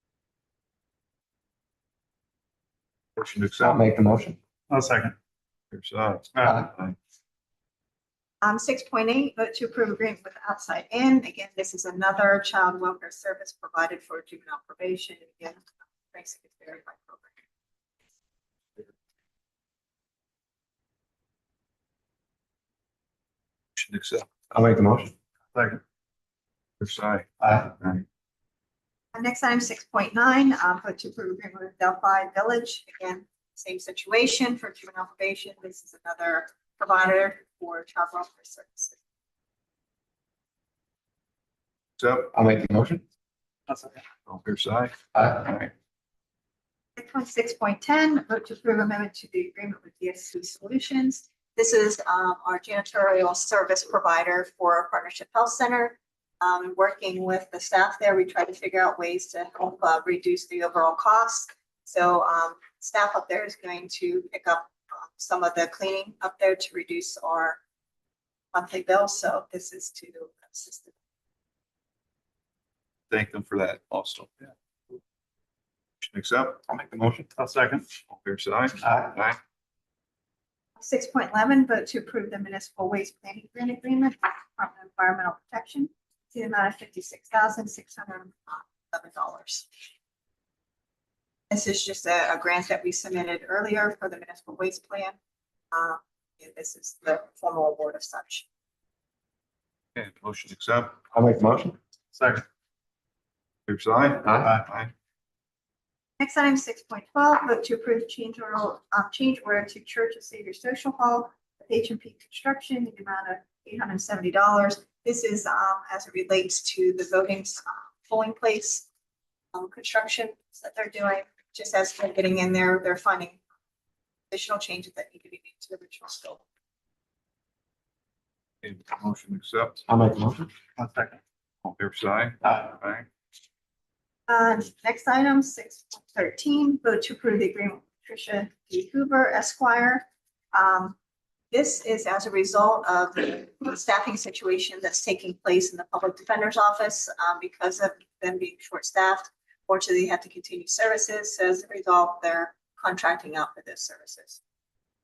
Motion to I'll accept. make the motion. I'll second. Fair side. Aye. Aye. Um, six point eight, vote to approve agreement with Outside In. Again, this is another child welfare service provided for juvenile probation. Again, pricing is varied by program. Motion to accept. I'll make the motion. Second. Fair side. Aye. Aye. Uh, Next item, six point nine, um, vote to approve agreement with Delphi Village. Again, same situation for juvenile probation. This is another provider for child welfare services. Accept. I'll make the motion. I'll second. All fair side. Aye. Next one, six point ten, vote to approve amendment to the agreement with DSC Solutions. This is, um, our janitorial service provider for our Partnership Health Center. Um, and working with the staff there, we try to figure out ways to help, uh, reduce the overall cost. So, um, staff up there is going to pick up uh, some of the cleaning up there to reduce our monthly bill, so this is to assist. Thank them for that also. Yeah. Motion to accept. I'll make the motion. I'll second. All fair side. Aye. Aye. Six point eleven, vote to approve the municipal waste planning grant agreement with Department of Environmental Protection to the amount of fifty-six thousand, six hundred and eleven dollars. This is just a, a grant that we submitted earlier for the municipal waste plan. Uh, and this is the formal award of such. Okay, motion to accept. I'll make the motion. Second. Fair side. Aye. Aye. Next item, six point twelve, vote to approve change order, uh, change order to Church of Savior Social Hall, H and P Construction, in the amount of eight hundred and seventy dollars. This is, um, as it relates to the voting, uh, polling place, um, construction that they're doing, just as they're getting in there, they're finding additional changes that need to be made to the original scope. Okay, Motion to accept. I'll make the motion. I'll second. All fair side. Aye. Aye. Uh, next item, six thirteen, vote to approve the agreement with Patricia D. Hoover Esquire. Um, this is as a result of the staffing situation that's taking place in the Public Defender's Office, um, because of them being short-staffed. Fortunately, they have to continue services, so as a result, they're contracting out for those services.